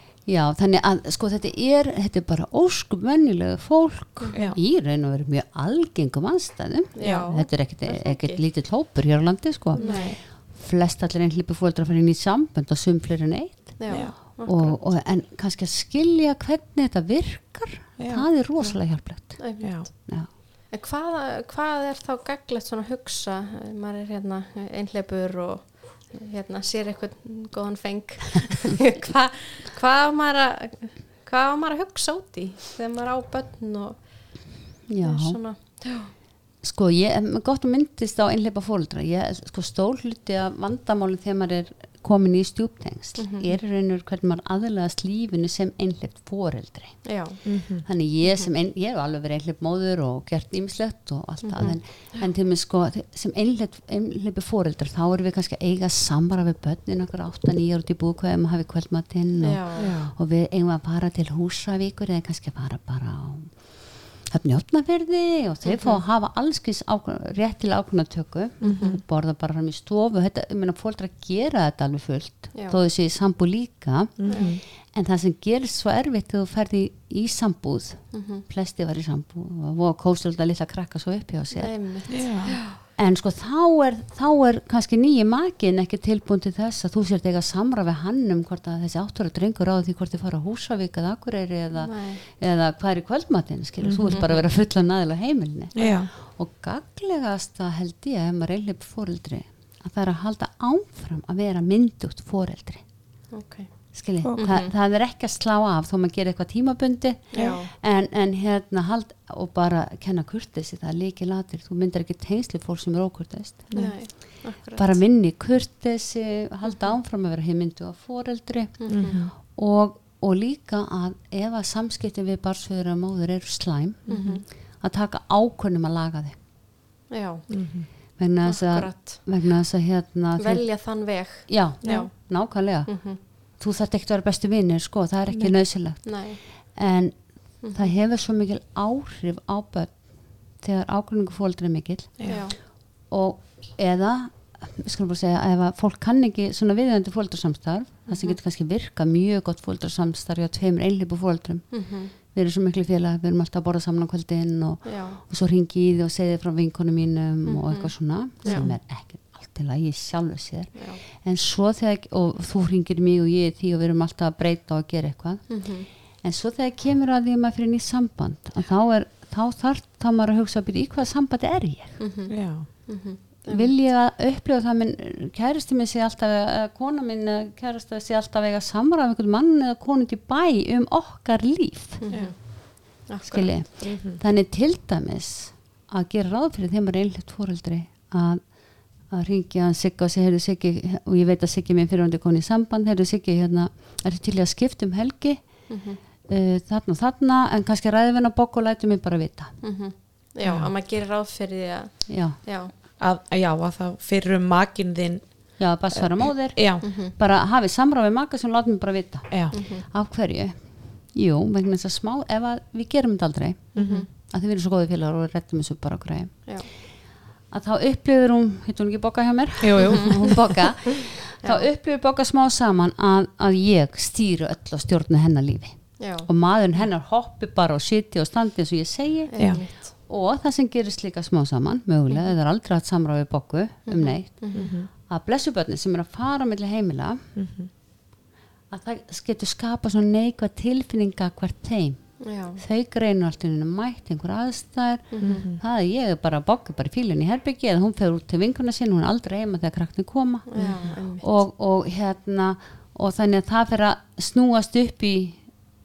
Já, þannig að sko þetta er, þetta er bara óskum venjulegu fólk Já. í raun og veru mjög algengum anstæðum Já. þetta er ekkert, Er ekkert lítið tópur hér á landi sko. Nei, flest allir einn hlýpi fóldra að fara inn í sambönd og sum fleiri en eitt. Og, og, en kannski að skilja hvernig þetta virkar Já. það er rosalega hjálplegt. Já. Já, En hvað, hvað er þá gaglegt svona að hugsa, maður er hérna einhleipur og hérna sér eitthvað góðan feng. Hva, hvað á maður að hvað á maður að hugsa út í þegar maður á börn og já. svona? Sko ég er gott að myndist á einhleipa fóldra ég, sko stór hluti af vandamáli þegar maður er komin í stjúptengsl er í raun og veru hvernig maður aðlegast lífinu sem einhleipt fóreldri já, þannig ég sem ein, ég hef alveg verið einhleip móður og gert ýmislegt og allt það en, en til mig sko sem einhleipi fóreldrar þá erum við kannski að eiga samvara við börnin okkur 8-9 ára út í búkvæðum að hafi kvöldmatinn og, og við eigum að fara til húsavíkur eða kannski að fara bara á höfnjóttnaferði og þau fá að hafa allskins rétt til ákvörnatöku og borða bara fram í stofu. Þetta, ég meina fólk að gera þetta alveg fullt Já. þó þessi sambú líka. En það sem gerir svo erfitt þegar þú ferði í, í sambúð. Flesti var í sambúð. Og kóstur að litla krakka svo upp hjá sér. En sko þá er, þá er kannski nýji makin ekki tilbúin til þess að þú sért eiga samra við hann um hvort að þessi áttur að drengur á því hvort þið fara á Húsavík eða Akureyri eða, eða hvað er í kvöldmatinn skilur, þú vilt bara vera fulla næðilega heimilni Já. og gaglegast að held ég ef maður er einhleip fóreldri að það er að halda áfram að vera myndugt fóreldri ok, skilji, Ok. það, það er ekki að slá af þó maður gerir eitthvað tímabundi já, en, en hérna hald og bara kenna kurtesi, það er líki latir þú myndar ekki tengsli fólk sem er ókurtest nei, akkurat. Bara minni kurtesi halda áfram að vera heimindu á foreldri. Mhm. og, og líka að ef að samskipti við barsfjöður og móður eru slæm Mhm. að taka ákvörnum að laga þið já, vegna þess að, akkurat. vegna þess að hérna velja þann veg. Já, Já. nákvæmlega. Mhm. Þú þarft ekki að vera bestu vinnir sko, það er ekki nöðsilegt nei, en Mhm. það hefur svo mikil áhrif á börn þegar ákvörningu fóldri er mikil já, og eða við skulum bara segja, ef að fólk kann ekki svona viðjöndi fóldrasamstarf það Mhm. sem getur kannski virka mjög gott fóldrasamstarf hjá tveimur einleipu fóldrum Mhm. við erum svo miklu félag, við erum alltaf að borða saman á kvöldin og, já, og svo ringi í því og segði frá vinkonum mínum og eitthvað svona Já. sem er ekki allt að ég sjálfu sér. Já. En svo þegar, og þú ringir mig og ég því og við erum alltaf að breyta og gera eitthvað. Mhm. en svo þegar kemur að því að maður fyrir nýtt samband að þá er, þá þarf þá maður að hugsa að byrja í hvað sambandi er ég? Mhm. Já. Mhm. vil ég að upplifa það minn kæristi minn sé alltaf eða kona minn eða kærasta sé alltaf eiga samræð með einhvern mann eða konund í bæ um okkar líf. Skilji. Þannig til dæmis að gera ráð fyrir þeim er einhvert fóreldri að að ringja Sigga og segja, heyrðu Siggi og ég veit að Siggi minn fyrirhundi koni í samband heyrðu Siggi, hérna, er til í að skipta um helgi? Uh, þarna og þarna en kannski ræðum við að bók og lætum við bara vita. Já, að maður gerir ráð fyrir því að já, Já, að, já, að það fyrir um makinn þinn. Já, bara svara móðir. já, bara hafið samráð við maka sem látum við bara vita. Já, af hverju? Jú, vegna þess að smá ef að við gerum þetta aldrei að þið verðum svo góði félagar og við rettum þessu bara græði já, að þá upplifir hún, heitur hún ekki boka hjá mér? Jú, jú. hún boka þá upplifir boka smá saman að, að ég stýru öll og stjórna hennar lífi. Já, og maðurinn hennar hoppi bara og sitja og standi eins og ég segi. Já. og það sem gerist líka smá saman mögulega, það er aldrei hatt samráð við bóku um neitt að blessubötni sem er að fara milli heimila að það getur skapa svona neikvað tilfinninga hvert þeim Já, þau greinu allt inn mætt einhver aðstæður. Það er ég bara bóku bara í fílun í herbyggi eða hún fer út til vinkuna sín hún er aldrei heima þegar kraktin koma. Já, og, og hérna og þannig að það fyrir að snúast upp í